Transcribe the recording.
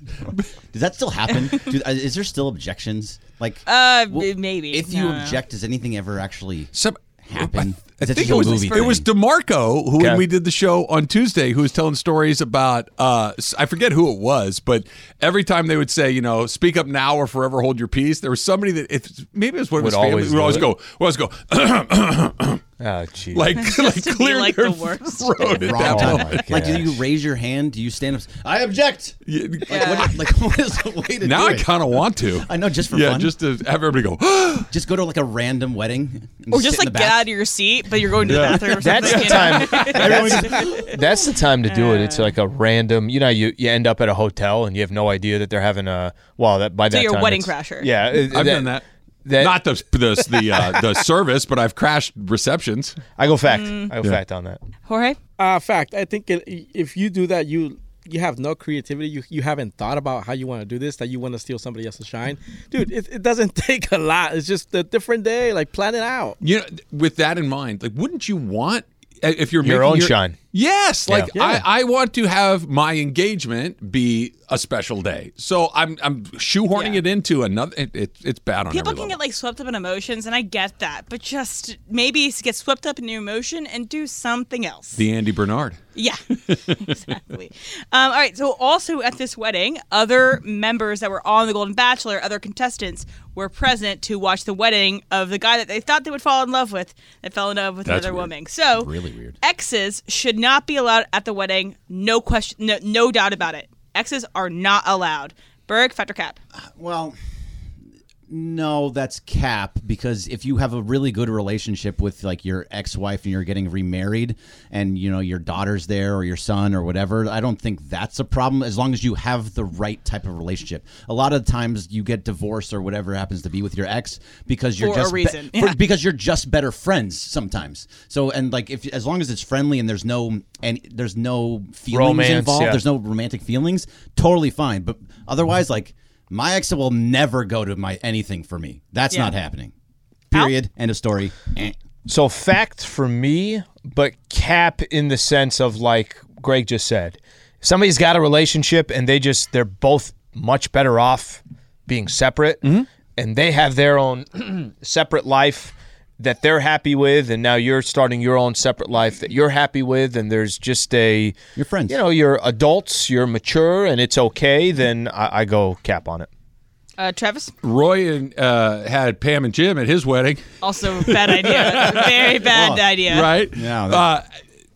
Does that still happen? do, uh, is there still objections? Like Uh, Well, maybe. if you No, no, no. object, does anything ever actually? Some, Happen. I, I That's think just it a was movie it was thing. Demarco who, Okay. when we did the show on Tuesday, who was telling stories about uh, s- I forget who it was, but every time they would say, you know, speak up now or forever hold your peace. There was somebody that if maybe it was one of Would his family always who would do always it? go, would always go, Oh, geez. like like to be clear like their the worst. throat at Wrong that time. moment. my like, do gosh. you raise your hand? Do you stand up? I object. Yeah. Like, what, like, what is the way to Now do I it? kind of want to. I know, just for yeah, fun. just to have everybody go. Just go to like a random wedding. and Or sit just in the like back. get out of your seat, but you're going to the bathroom or something. That's the you know? time. That's, that's the time to do it. It's like a random. You know, you, you end up at a hotel and you have no idea that they're having a. Well, that by that you're a time, wedding it's- crasher. Yeah, I've done that. That Not the the the, uh, the service, but I've crashed receptions. I go fact. Mm. I go fact on that. Jorge? Uh, fact. I think it, if you do that, you you have no creativity. You you haven't thought about how you want to do this. That you want to steal somebody else's shine, dude. It, it doesn't take a lot. It's just a different day. Like plan it out. You know, with that in mind, like, wouldn't you want uh, if you're Your making own shine. Yes, like Yeah. Yeah. I, I want to have my engagement be a special day, so I'm I'm shoehorning Yeah. it into another. It, it, it's bad on People every level. can get like swept up in emotions, and I get that, but just maybe get swept up in your emotion and do something else. the Andy Bernard. yeah, exactly. Um, all right. So also at this wedding, other members that were on the Golden Bachelor, other contestants, were present to watch the wedding of the guy that they thought they would fall in love with, that fell in love with That's another weird. woman. So Really weird. Exes should not be allowed at the wedding. No question. No, no doubt about it. Exes are not allowed. Berg, factor cap. Well, no, that's cap because if you have a really good relationship with like your ex-wife and you're getting remarried and you know your daughter's there or your son or whatever, I don't think that's a problem as long as you have the right type of relationship. A lot of times you get divorced or whatever happens to be with your ex because you're For a just be- reason. for- because you're just better friends sometimes. So and like if as long as it's friendly and there's no and there's no feelings Romance, involved, yeah. there's no romantic feelings, totally fine. But otherwise, like my ex will never go to my anything for me. That's not happening. Period. End of story. Eh. So fact for me, but cap in the sense of like Greg just said, somebody's got a relationship and they just they're both much better off being separate, and they have their own separate life that they're happy with, and now you're starting your own separate life that you're happy with, and there's just a You're friends. you know you're adults, you're mature, and it's okay. Then I, I go cap on it. Uh, Travis, Roy and, uh, had Pam and Jim at his wedding, also bad idea. Very bad idea. right? Yeah, that- Uh,